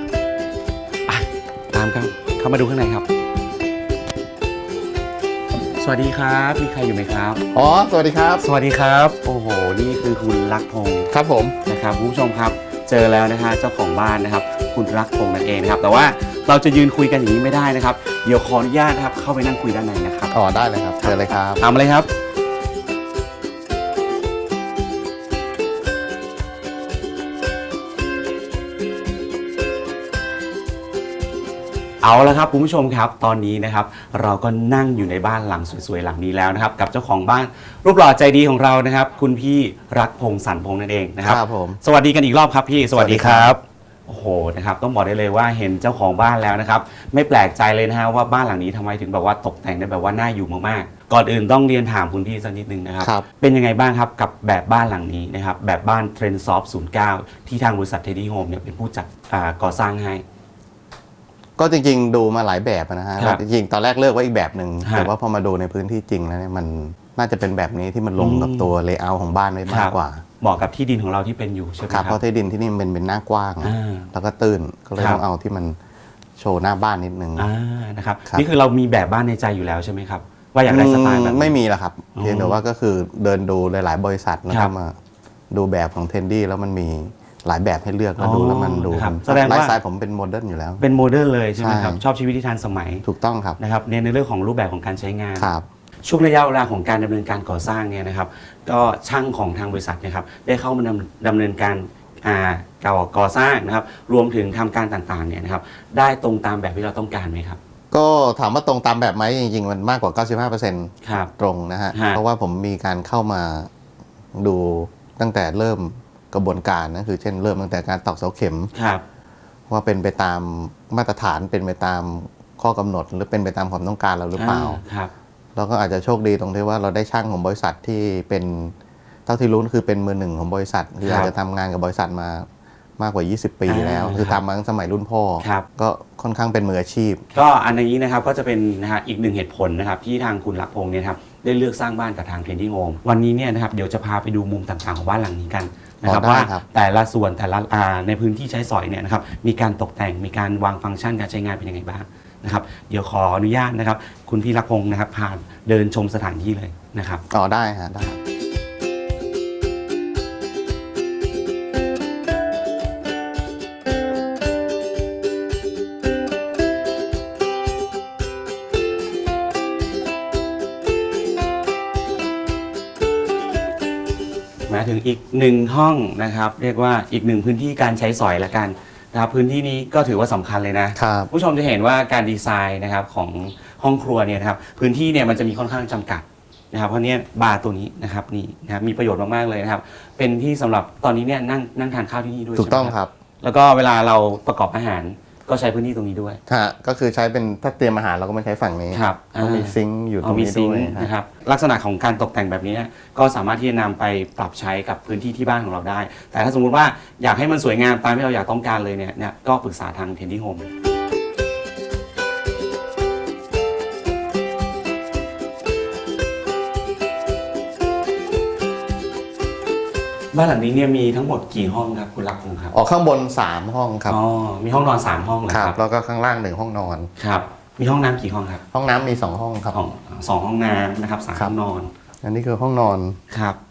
ตามครับเข้ามาดูข้างในครับ วัสดีครับมีใครอยู่ไหมครับ อ๋อ สวัสดีครับ สวัสดีครับ โอ้โห นี่คือคุณรักพงศ์ครับผม นะครับคุณผู้ชมครับ เจอแล้วนะฮะเจ้าของบ้านนะครับ คุณรักพงศ์นั่นเองนะครับ แต่ว่าเราจะยืนคุยกันอย่างนี้ไม่ได้นะครับ เดี๋ยวขออนุญาตนะครับ เข้าไปนั่งคุยด้านในนะครับ อ๋อ ได้เลยครับเชิญเลยครับตามมาเลยครับ เอาละครับคุณผู้ชมครับตอนนี้นะครับ เราก็นั่งอยู่ในบ้านหลังสวยๆหลังนี้แล้วนะครับ กับเจ้าของบ้านรูปหล่อใจดีของเรานะครับ คุณพี่รักพงศ์สันพงศ์นั่นเองนะครับ ครับผม สวัสดีกันอีกรอบครับพี่สวัสดีคสวัสดีครัรับบโอ้โหนะครับต้องบอกได้เลยว่าเห็นเจ้าของบ้านแล้วนะครับ ไม่แปลกใจเลยนะฮะว่าบ้านหลังนี้ทำไมถึงแบบว่าตกแต่งได้แบบว่าน่าอยู่มากๆ ก่อนอื่นต้องเรียนถามคุณพี่สักนิดนึงนะครับ ครับ เป็นยังไงบ้างครับกับแบบบ้านหลังนี้นะครับแบบบ้านเทรนด์ซอฟ09ที่ทางบริษัทเทดดี้โฮมเนี่ยเป็นผู้จัดอ่าก่อสร้างให้ ก็จริงๆ ดูมาหลายแบบนะฮะครับจริงๆตอนแรกเลือกไว้อีกแบบหนึ่งฮะแต่ว่าพอมาดูในพื้นที่จริงแล้วเนี่ยมันน่าจะเป็นแบบนี้ที่มันลงอืมกับตัวเลเยอร์ของบ้านได้มาครักบกว่าเหมาะกับที่ดินของเราที่เป็นอยู่ใช่ไหมครับคเพรับราะที่ดินที่นี่มันเป็นเป็นหน้ากว้าง อ่า แล้วก็ตื้นก็เลยครับ ต้องเอาที่มันโชว์หน้าบ้านนิดนึง อ่านะครับครับ นี่คือเรามีแบบบ้านในใจอยู่แล้วใช่ไหมครับ ว่าอยากได้สไตล์แบบอืไหน ไม่มีแล้วครับอ๋อเพียงแต่ว่าก็คือเดินดูหลาย ๆ บริษัทแล้วครัก็บ มาดูแบบของเทนดี้แล้วมันมี หลายแบบให้เลือกแล้วอ๋อดูแล้วมันดูครับมันแสดงว่า ไลฟ์สไตล์ผมเป็นโมเดิร์นอยู่แล้ว เป็นโมเดิร์นเลยใช่ไหมครับ ใช่ ชอบชีวิตที่ทันสมัยถูกต้องครับนะครับเน้นในเรื่องของรูปแบบของการใช้งาน ครับ ช่วงระยะเวลาของการดำเนินการก่อสร้างเนี่ยนะครับ ก็ช่างของทางบริษัทเนะครับได้เข้ามาดำดำเนินการอ่าก่อก่อสร้างนะครับ รวมถึงทำการต่างๆเนี่ยนะครับ ได้ตรงตามแบบที่เราต้องการไหมครับ ก็ถามว่าตรงตามแบบไหมจริงๆ มันมากกว่า 95%ครับ ตรงนะฮะ ฮะเพราะว่าผมมีการเข้ามาดูตั้งแต่เริ่ม กระบวนการนะคือเช่นเริ่มตั้งแต่การตอกเสาเข็มครับว่าเป็นไปตามมาตรฐานเป็นไปตามข้อกำหนด หรือเป็นไปตามความต้องการเราหรือเปล่าครับเราก็อาจจะโชคดีตรงที่ว่าเราได้ช่างของบริษัทที่เป็นเท่าที่รู้คือเป็นมือหนึ่งของบริษัทคือครับอาจจะทำงานกับบริษัทมามากกว่า 20 ปีอ่าแล้ว คือครับทำมาตั้งสมัยรุ่นพ่อครับก็ค่อนข้างเป็นมืออาชีพ ก็อันนี้นะครับก็จะเป็นนะฮะอีกหนึ่งเหตุผลนะครับที่ทางคุณลักพงศ์เนี่ยนะครับได้เลือกสร้างบ้านกับทางเทนที่โฮมวันนี้เนี่ยนะครับเดี๋ยวจะพาไปดูมุมต่างๆของบ้านหลังนี้กัน นะครับอ๋อได้ว่าครับแต่ละส่วนแต่ละอ่าในพื้นที่ใช้สอยเนี่ยนะครับมีการตกแต่งมีการวางฟังก์ชันการใช้งานเป็นยังไงบ้างนะครับเดี๋ยวขออนุญาตนะครับ คุณพี่ลักพงศ์นะครับพาเดินชมสถานที่เลยนะครับอ๋อได้ฮะได้ อีกหนึ่งห้องนะครับ เรียกว่าอีกหนึ่งพื้นที่การใช้สอยละกันนะครับพื้นที่นี้ก็ถือว่าสำคัญเลยนะครับผู้ชมจะเห็นว่าการดีไซน์นะครับของห้องครัวเนี่ยนะครับพื้นที่เนี่ยมันจะมีค่อนข้างจำกัดนะครับเพราะเนี้บาร์ตัวนี้นะครับนี่นะครับมีประโยชน์มากๆเลยนะครับ เป็นที่สำหรับตอนนี้เนี่ยนั่งนั่งทานข้าวที่นี่ด้วยถูกต้องใช่ไหมครับ แล้วก็เวลาเราประกอบอาหาร ก็ใช้พื้นที่ตรงนี้ด้วยฮะก็คือใช้เป็นถ้าเตรียมอาหารเราก็ไม่ใช้ฝั่งนี้ครับต้องมีอ่าซิงค์อยู่ตรเอางมีนี้ซิงด้วยค์ฮะนะครับลักษณะของการตกแต่งแบบนี้เนี่ยก็สามารถที่จะนำไปปรับใช้กับพื้นที่ที่บ้านของเราได้ แต่ถ้าสมมุติว่าอยากให้มันสวยงามตามที่เราอยากต้องการเลยเนี่ยเนี่ยก็ปรึกษาทางเทนดี้โฮม บ้านหลังนี้เนี่ยมีทั้งหมดกี่ห้องครับคุณลักพงศ์ครับออกข้างบน 3 ห้องครับอ๋อมีห้องนอนสามห้องเหรอคครัรับบแล้วก็ข้างล่างหนึ่งห้องนอน ครับ มีห้องน้ำกี่ห้องครับห้องน้ำมี 2 ห้องครับของสองห้องน้ำนะครับสามครัห้บ องนอนอันนี้คือห้องนอนครับ